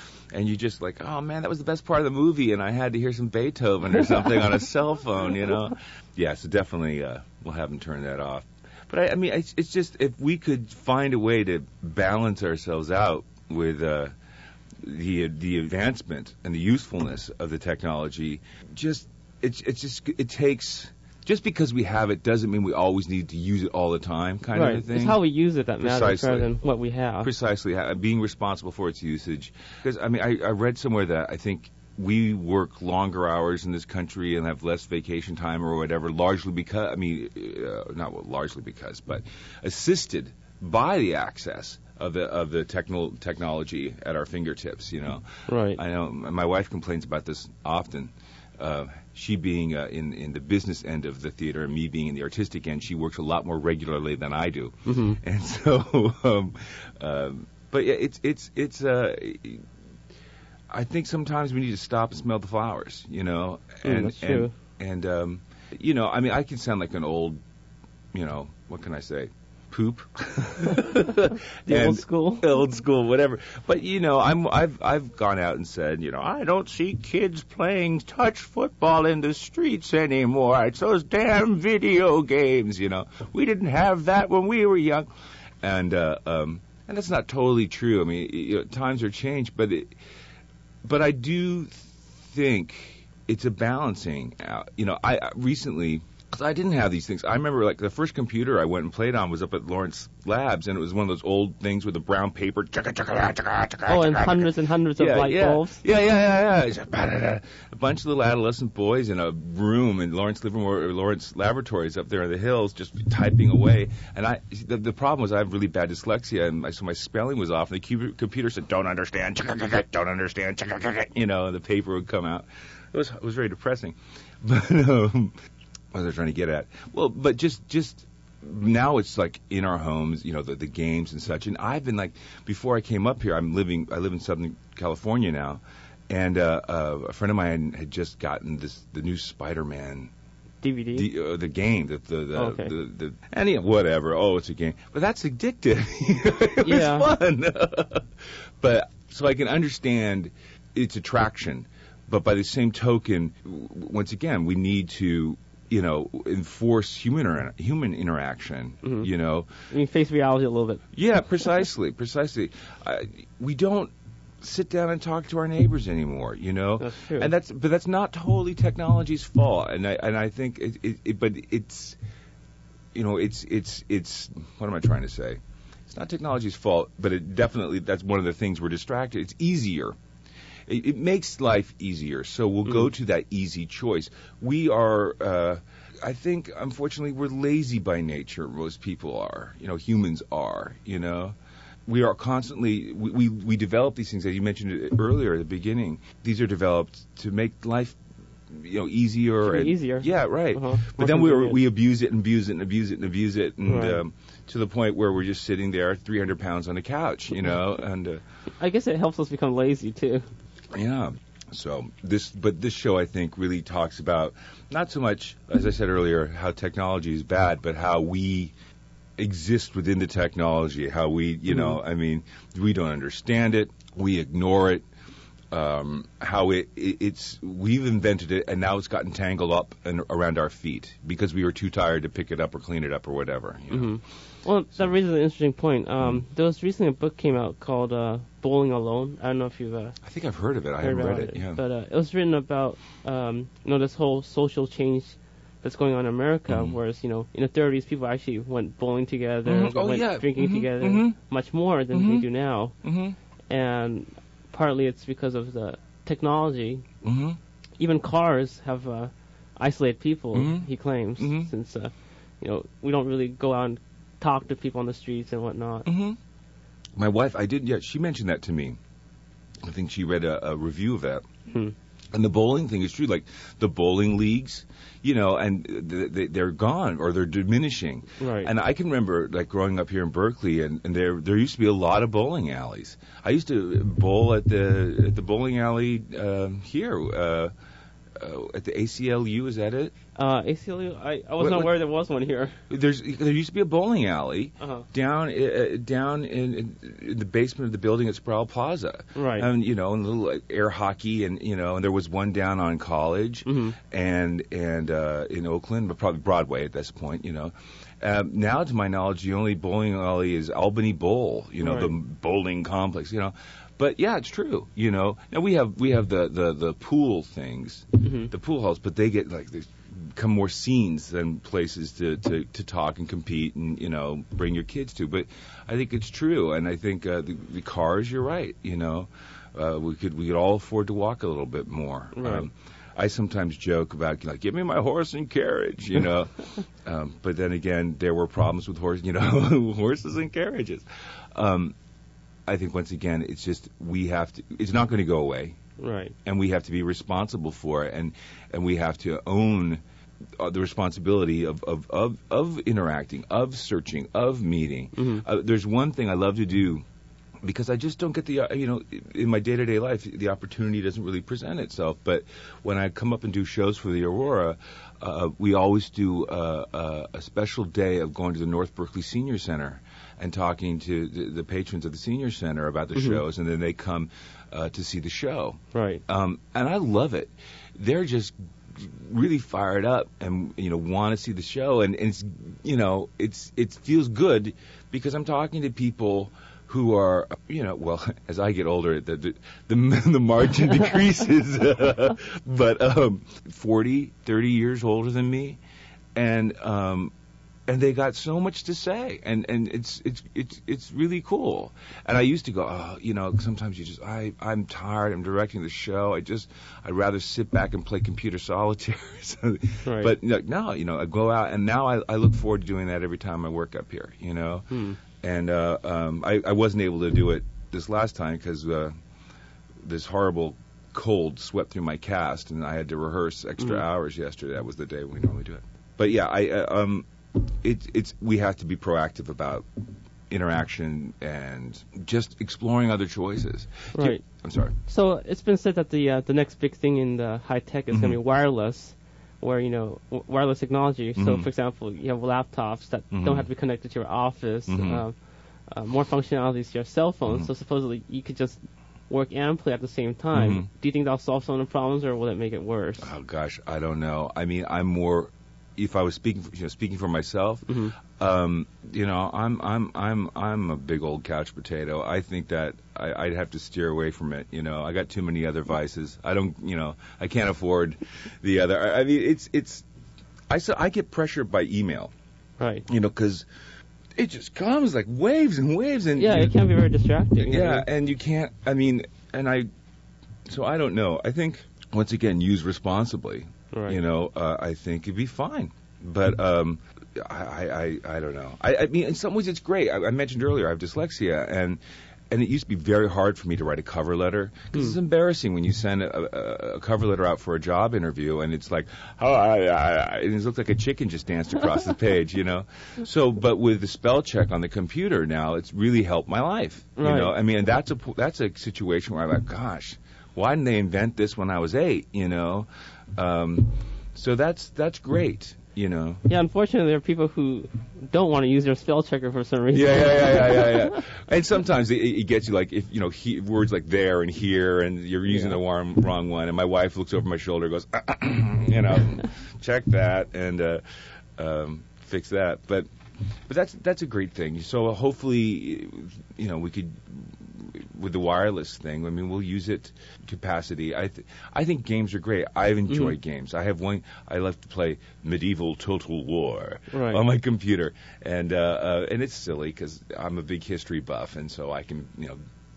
and you just like, oh man, that was the best part of the movie, and I had to hear some Beethoven or something on a cell phone, you know. Yeah, so definitely uh, we'll have them turn that off. But I, I mean, it's, it's just if we could find a way to balance ourselves out with uh, the the advancement and the usefulness of the technology, just it's it's just it takes. Just because we have it doesn't mean we always need to use it all the time, kind right. of a thing. It's how we use it that matters Precisely. rather than what we have. Precisely, being responsible for its usage. Because I mean, I, I read somewhere that I think we work longer hours in this country and have less vacation time or whatever, largely because I mean, uh, not well, largely because, but assisted by the access of the of the techno- technology at our fingertips. You know, Right. I know my wife complains about this often. Uh, she being uh, in in the business end of the theater and me being in the artistic end, she works a lot more regularly than I do, Mhm. and so. Um, um, but yeah, it's it's it's. Uh, I think sometimes we need to stop and smell the flowers, you know, Mm, and that's true. and and um, you know, I mean, I can sound like an old, you know, what can I say, poop. The And- old school. old school, whatever. But you know, I'm I've I've gone out and said, you know, I don't see kids playing touch football in the streets anymore. It's those damn video games. You know, we didn't have that when we were young, and uh, um, and that's not totally true. I mean, you know, times are changed, but it, but I do think it's a balancing out. You know, I I recently. 'Cause I didn't have these things. I remember, like the first computer I went and played on was up at Lawrence Labs, and it was one of those old things with the brown paper. Oh, and hundreds and hundreds of yeah, light yeah. bulbs. Yeah, yeah, yeah, yeah. A bunch of little adolescent boys in a room in Lawrence Livermore, or Lawrence Laboratories up there in the hills, just typing away. And I, the, the problem was I have really bad dyslexia, and my, so my spelling was off. And the cu- computer said, "Don't understand, don't understand," you know. And the paper would come out. It was it was very depressing. But um, what was I trying to get at? Well, but just just now it's like in our homes, you know, the, the games and such. And I've been like, before I came up here, I'm living, I live in Southern California now, and uh, uh, a friend of mine had just gotten this the new Spider-Man, DVD. the, uh, the game, the the the, Oh, okay. the, the and you whatever. Oh, it's a game, but that's addictive. it was Yeah. fun. but so I can understand its attraction, but by the same token, w- once again, we need to. You know, enforce human inter- human interaction. Mhm. You know, I mean, face reality a little bit. yeah, precisely, precisely. I, we don't sit down and talk to our neighbors anymore, you know. That's true. And that's but that's not totally technology's fault. And I and I think it, it, it but it's you know, it's it's it's what am I trying to say? It's not technology's fault, but it definitely that's one of the things we're distracted. It's easier. It, it makes life easier, so we'll go Mm. to that easy choice. We are, uh, I think, unfortunately, we're lazy by nature. Most people are, you know, humans are, you know. We are constantly we, we we develop these things as you mentioned earlier at the beginning. These are developed to make life, you know, easier and easier. Yeah, right. Uh-huh. But then we we abuse it and abuse it and abuse it and abuse it, and Right. um, to the point where we're just sitting there, 300 pounds on the couch, you know, and. Uh, I guess it helps us become lazy too. Yeah. So this, but this show I think really talks about not so much, as I said earlier, how technology is bad, but how we exist within the technology. How we, you know, mm-hmm. I mean, we don't understand it, we ignore it. Um, how it, it it's we've invented it and now it's gotten tangled up and around our feet because we were too tired to pick it up or clean it up or whatever. You know? hmm Well, that raises an interesting point. Um, there was recently a book came out called uh, Bowling Alone. I don't know if you've uh, I think I've heard of it. I haven't read about it. Yeah. But uh, it was written about um, you know this whole social change that's going on in America. Mhm. Whereas you know in the 30s people actually went bowling together, Mhm. Oh, went yeah. drinking Mhm. together Mhm. much more than they Mhm. do now. mm-hmm. And partly it's because of the technology. Mm-hmm. Even cars have uh, isolated people. Mhm. He claims Mhm. since uh, you know we don't really go out and talk to people on the streets and whatnot. hmm My wife, I did. Yeah, she mentioned that to me. I think she read a, a review of that. And the bowling thing is true. Like the bowling leagues, you know, and th- th- they're gone or they're diminishing. Right. And I can remember like growing up here in Berkeley, and, and there there used to be a lot of bowling alleys. I used to bowl at the at the bowling alley um, here. Uh, uh, at the ACLU, is that it? Uh, ACLU, I, I What- wasn't what- aware there was one here. There's there used to be a bowling alley Uh-huh. down uh, down in, in, the basement of the building at Sproul Plaza. Right. And you know, and little like, air hockey, and you know, and there was one down on College, Mhm. and and uh, in Oakland, but probably Broadway at this point. You know. Um, now, to my knowledge, the only bowling alley is Albany Bowl. You know, Right. the bowling complex. You know. But yeah, it's true. You know, now we have we have the the, the pool things, Mhm. the pool halls, but they get like they become more scenes than places to, to, to talk and compete and you know bring your kids to. But I think it's true, and I think uh, the, the cars. You're right. You know, uh, we could we could all afford to walk a little bit more. Um, I sometimes joke about like, give me my horse and carriage, you know. um, but then again, there were problems with horses, you know, horses and carriages. Um, I think once again, it's just we have to. It's not going to go away, Right. and we have to be responsible for it, and and we have to own uh, the responsibility of, of, of, of interacting, of searching, of meeting. Mhm. Uh, there's one thing I love to do because I just don't get the uh, you know in my day to day life the opportunity doesn't really present itself. But when I come up and do shows for the Aurora, uh, we always do uh, uh, a special day of going to the North Berkeley Senior Center and talking to the, the patrons of the senior center about the Mhm. shows, and then they come uh, to see the show. Right. Um, and I love it. They're just really fired up and you know want to see the show. And, and it's you know it's it feels good because I'm talking to people who are you know well as I get older the the the, the margin decreases. But um 40 30 years older than me. And um and they got so much to say and and it's it's it's it's really cool and i used to go oh you know sometimes you just i i'm tired i'm directing the show i just i'd rather sit back and play computer solitaire So- Right. but like, no you know i go out and now I, I look forward to doing that every time i work up here you know Hmm. and uh um i i wasn't able to do it this last time because uh this horrible cold swept through my cast and i had to rehearse extra Mm. hours yesterday that was the day we normally do it but yeah i uh, um it, it's we have to be proactive about interaction and just exploring other choices. Do you- Right. I'm sorry. So it's been said that the uh, the next big thing in the high tech is going to be wireless, where you know w- wireless technology. So Mhm. for example, you have laptops that Mhm. don't have to be connected to your office. Mhm. Um, uh, more functionalities to your cell phone. Mhm. So supposedly you could just work and play at the same time. Mhm. Do you think that'll solve some of the problems, or will it make it worse? Oh gosh, I don't know. I mean, I'm more. If I was speaking, you know, speaking for myself, hmm um, you know, I'm I'm I'm I'm a big old couch potato. I think that I, I'd have to steer away from it. You know, I got too many other vices. I don't, you know, I can't afford the other. I, I mean, it's it's. I so I get pressured by email. Right. You know, because it just comes like waves and waves and Yeah, it can be very distracting. yeah, and you can't. I mean, and I. So I don't know. I think once again, use responsibly. Right. You know, uh, I think it'd be fine. But um, I, I, I, don't know. I, I mean, in some ways, it's great. I, I mentioned earlier I have dyslexia, and and it used to be very hard for me to write a cover letter because it's Hmm. embarrassing when you send a, a, a cover letter out for a job interview and it's like, oh, I, I, I, it looks like a chicken just danced across the page, you know. So, but with the spell check on the computer now, it's really helped my life. You know, I mean, that's a that's a situation where I'm like, gosh, why didn't they invent this when I was eight? You know, um, so that's that's great. You know. Yeah, unfortunately, there are people who don't want to use their spell checker for some reason. Yeah, yeah, yeah, yeah, yeah, yeah. And sometimes it, it gets you like if you know he, words like there and here, and you're using Yeah. the wrong, wrong one. And my wife looks over my shoulder, and goes, you know, check that and uh, um, fix that. But but that's that's a great thing. So hopefully, you know, we could with the wireless thing. I mean, we'll use it capacity. I th- I think games are great. I've enjoyed games. I have one. I love to play Medieval Total War Right. on my computer, and uh, uh, and it's silly because I'm a big history buff, and so I can you know